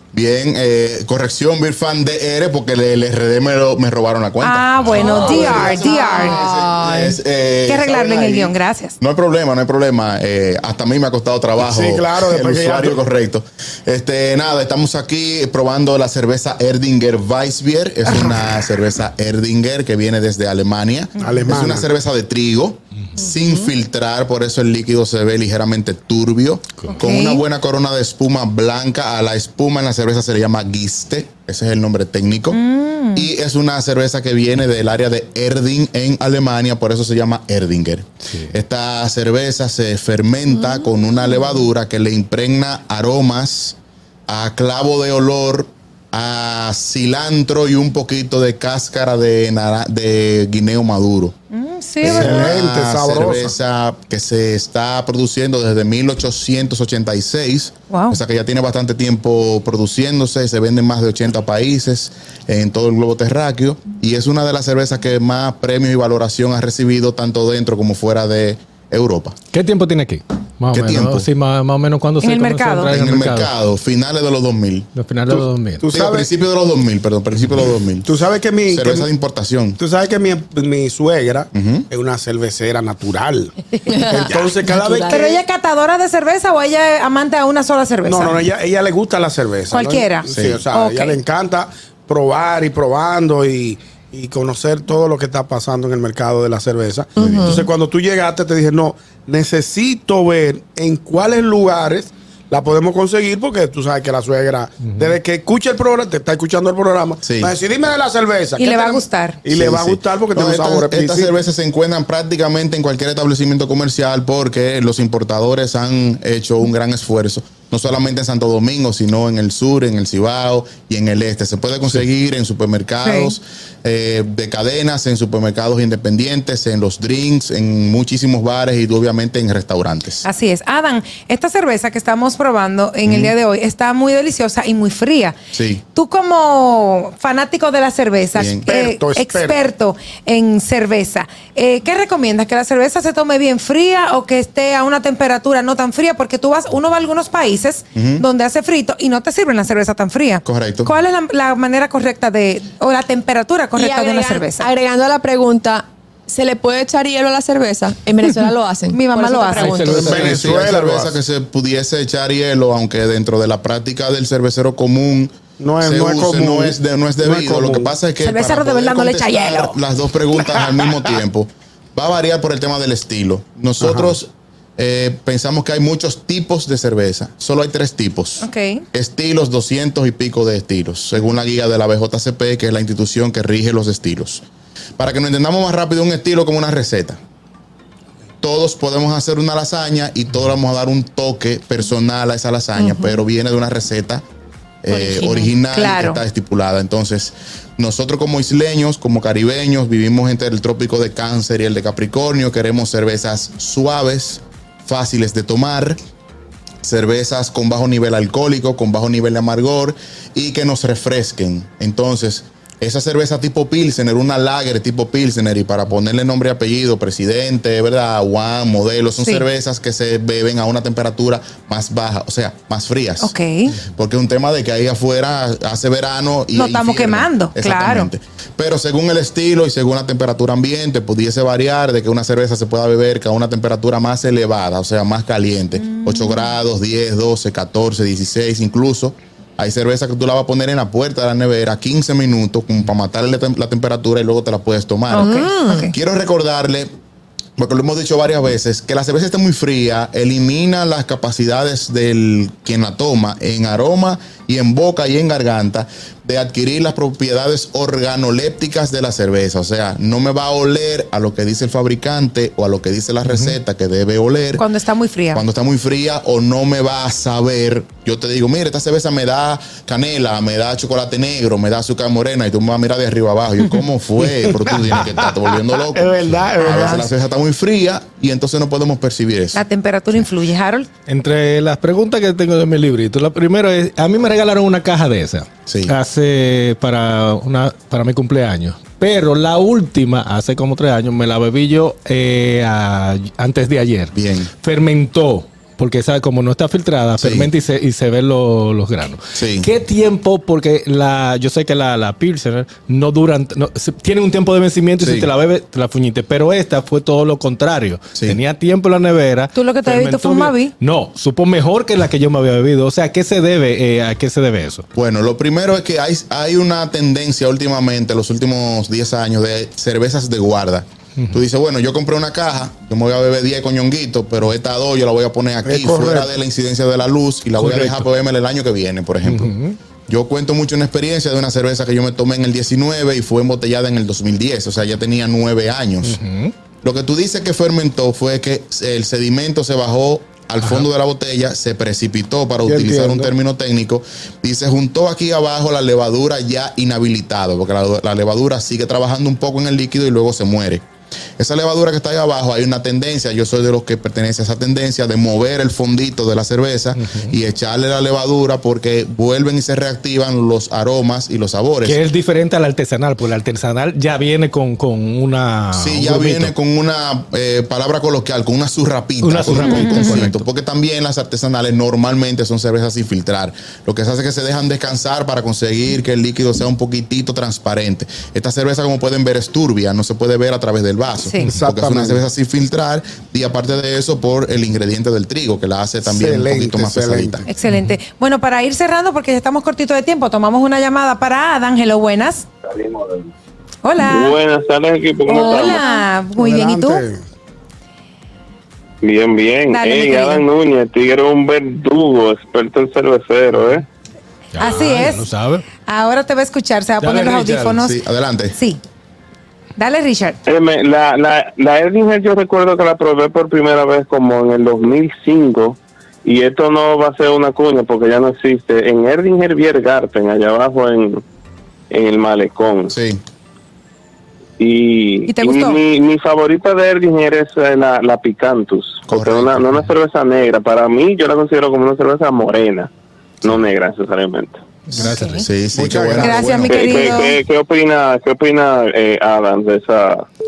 Bien, eh, corrección, Beer Fan DR, porque el, el RD me, lo- me robaron la cuenta. Ah, bueno, Oh, DR, DR. Ah, es, eh, Hay que arreglarlo en ¿saben el ahí? guión, gracias. No hay problema, no hay problema. Eh, hasta a mí me ha costado trabajo. Sí, claro, El después que ya usuario tú- correcto. Este, nada, estamos aquí probando la cerveza Erdinger Weissbier. Es una cerveza Erdinger que viene desde Alemania. Alemana. Es una cerveza de trigo. Sin filtrar, por eso el líquido se ve ligeramente turbio. Con una buena corona de espuma blanca. A la espuma en la cerveza se le llama guiste. Ese es el nombre técnico. Mm. Y es una cerveza que viene del área de Erding en Alemania, por eso se llama Erdinger. Esta cerveza se fermenta con una levadura que le impregna aromas a clavo de olor, a cilantro y un poquito de cáscara de, nara- de guineo maduro. Mm, Sí, Es ¿verdad? Excelente, una sabrosa. Ah, cerveza que se está produciendo desde 1886. Wow. O sea que ya tiene bastante tiempo produciéndose. Se vende en más de 80 países en todo el globo terráqueo. Y es una de las cervezas que más premios y valoración ha recibido tanto dentro como fuera de Europa. ¿Qué tiempo tiene aquí? Más ¿Qué o menos. tiempo? Sí, más, más o menos cuando En se el comenzó mercado. a Ah, traer en al el mercado. finales de los 2000. Los finales de los 2000. tú- Digo, sabes- principio de los 2000, perdón, principio de los 2000. Tú sabes que mi. cerveza que- de importación. Tú sabes que mi, mi suegra es una cervecera natural. Entonces, cada vez que. Pero ella es catadora de cerveza o ella es amante a una sola cerveza. No, no, no, ella, ella le gusta la cerveza. ¿no? Cualquiera. Sí, Sí. o sea, Ok. ella le encanta probar y probando y, y conocer todo lo que está pasando en el mercado de la cerveza. Entonces, cuando tú llegaste, te dije, no, necesito ver en cuáles lugares la podemos conseguir porque tú sabes que la suegra, desde que escucha el programa, te está escuchando el programa, Sí. va a decir, dime de la cerveza. Y ¿qué le va a tenemos?" gustar. Y le Sí, va a sí. gustar porque No, tiene un esta- sabor Estas específico. cervezas se encuentran prácticamente en cualquier establecimiento comercial porque los importadores han hecho un gran esfuerzo. No solamente en Santo Domingo, sino en el sur, en el Cibao y en el este. Se puede conseguir en supermercados eh, de cadenas, en supermercados independientes, en los drinks, en muchísimos bares y obviamente en restaurantes. Así es. Adam, esta cerveza que estamos probando en el día de hoy está muy deliciosa y muy fría. Sí. Tú como fanático de la cerveza, Bien. Experto, experto en cerveza, eh, ¿qué recomiendas? ¿Que la cerveza se tome bien fría o que esté a una temperatura no tan fría? Porque tú vas, uno va a algunos países donde hace frito y no te sirven la cerveza tan fría. Correcto. ¿Cuál es la, la manera correcta de, o la temperatura correcta Y de una agregan- cerveza? Agregando a la pregunta, ¿se le puede echar hielo a la cerveza? En Venezuela lo hacen. Mi mamá Por eso lo te hace. pregunto. Hay cerveza Sí, sí, hay Venezuela lo cerveza hace. que se pudiese echar hielo, aunque dentro de la práctica del cervecero común No es- se no es común. no es, de- no es No es debido. Lo que común. pasa es que Cervecero para de verdad poder no le echa contestar hielo. Las dos preguntas al mismo tiempo va a variar por el tema del estilo. Nosotros eh, pensamos que hay muchos tipos de cerveza. Solo hay tres tipos. Ok. Estilos, 200 y pico de estilos, según la guía de la BJCP, que es la institución que rige los estilos. Para que nos entendamos más rápido, un estilo como una receta todos podemos hacer una lasaña y todos vamos a dar un toque personal a esa lasaña, pero viene de una receta eh, Original. original que Claro. está estipulada. Entonces, nosotros como isleños, como caribeños, vivimos entre el trópico de Cáncer y el de Capricornio, queremos cervezas suaves, fáciles de tomar. Cervezas con bajo nivel alcohólico, con bajo nivel de amargor y que nos refresquen. Entonces, esa cerveza tipo Pilsener, una lager tipo Pilsener, y para ponerle nombre y apellido, presidente, ¿verdad? Juan, modelo, son Sí. cervezas que se beben a una temperatura más baja, o sea, más frías. Ok. Porque es un tema de que ahí afuera hace verano y. Nos hay estamos infierno. quemando, Exactamente. Pero según el estilo y según la temperatura ambiente, pudiese variar de que una cerveza se pueda beber que a una temperatura más elevada, o sea, más caliente. Mm. 8 grados, 10, 12, 14, 16, incluso. Hay cerveza que tú la vas a poner en la puerta de la nevera 15 minutos como para matarle tem- la temperatura y luego te la puedes tomar. Ok, ok. Quiero recordarle porque lo hemos dicho varias veces, que la cerveza esté muy fría elimina las capacidades del quien la toma en aroma y en boca y en garganta de adquirir las propiedades organolépticas de la cerveza. O sea, no me va a oler a lo que dice el fabricante o a lo que dice la receta que debe oler. Cuando está muy fría. Cuando está muy fría o no me va a saber, yo te digo, mira, esta cerveza me da canela, me da chocolate negro, me da azúcar morena y tú me vas a mirar de arriba abajo. Yo, ¿cómo fue? Pero tú tienes que estar volviendo loco. Es verdad, es A verdad. veces la cerveza está muy fría y entonces no podemos percibir eso. La temperatura influye, Harold. Entre las preguntas que tengo de mi librito, la primera es, a mí me regalaron una caja de esa Sí. hace para una para mi cumpleaños, pero la última hace como tres años me la bebí yo eh, a- antes de ayer. Bien. Fermentó. Porque esa, como no está filtrada, Sí. fermenta y se, y se ven lo- los granos. Sí. ¿Qué tiempo? Porque la, yo sé que la, la Pilsener no duran, no, se- tiene un tiempo de vencimiento y Sí. si te la bebes, te la fuñiste. Pero esta fue todo lo contrario. Sí. Tenía tiempo en la nevera. Tú lo que te fermentó bebiste fue un bien. Mavi. No, supo mejor que la que yo me había bebido. O sea, ¿a qué se debe, eh, a qué se debe eso? Bueno, lo primero es que hay, hay una tendencia últimamente, los últimos 10 años, de cervezas de guarda. Tú dices, bueno, yo compré una caja, yo me voy a beber 10 con ñonguito, pero esta dos yo la voy a poner Es aquí, correcto. fuera de la incidencia de la luz, y la voy a dejar para beberme el año que viene, por ejemplo. Yo cuento mucho una experiencia de una cerveza que yo me tomé en el 19 y fue embotellada en el 2010, o sea, ya tenía 9 años. Lo que tú dices que fermentó fue que el sedimento se bajó al fondo de la botella, se precipitó para Yo utilizar un entiendo. término técnico, y se juntó aquí abajo la levadura ya inhabilitada, porque la, la levadura sigue trabajando un poco en el líquido y luego se muere. Esa levadura que está ahí abajo, hay una tendencia, yo soy de los que pertenece a esa tendencia de mover el fondito de la cerveza y echarle la levadura porque vuelven y se reactivan los aromas y los sabores. Que es diferente al artesanal, porque el artesanal ya viene con, con una. Sí, Ah, un ya grumito. viene con una eh, palabra coloquial, con una surrapita. Una surrapita, un correcto. concepto, Porque también las artesanales normalmente son cervezas sin filtrar. Lo que se hace es que se dejan descansar para conseguir que el líquido sea un poquitito transparente. Esta cerveza, como pueden ver, es turbia, no se puede ver a través del vaso. Sí. Porque es una Exactamente. cerveza sin filtrar y aparte de eso, por el ingrediente del trigo, que la hace también Excelente, un poquito más excelente. pesadita. Excelente. Bueno, para ir cerrando, porque ya estamos cortitos de tiempo, tomamos una llamada para Adán. Hello, buenas. Hola. Buenas tardes, equipo. ¿Cómo estamos? Hola. Muy bien, ¿y tú? Adelante. Bien, bien. Dale, mi Ey, querido. Adam Núñez, tigre un verdugo, experto en cervecero, ¿eh? Ya, Así Ah, ya es. lo sabe. Ahora te va a escuchar, se va a Dale, poner los Richard, audífonos. Sí, adelante. Sí. Dale, Richard. Eh, me- la, la, la Erdinger yo recuerdo que la probé por primera vez como en el 2005 y esto no va a ser una cuña porque ya no existe. En Erdinger Biergarten, allá abajo en, en el malecón. Sí. Y, ¿Y te y gustó? mi, mi favorita de Erdinger es eh, la, la Picantus. Porque Correcto. una, no una cerveza negra. Para mí yo la considero como una cerveza morena, no negra necesariamente. Gracias, Ok. Richard. Sí, sí, Muchas qué bueno, gracias, qué bueno. mi ¿Qué, querido. qué- qué- qué opina, qué opina eh, Adam de esa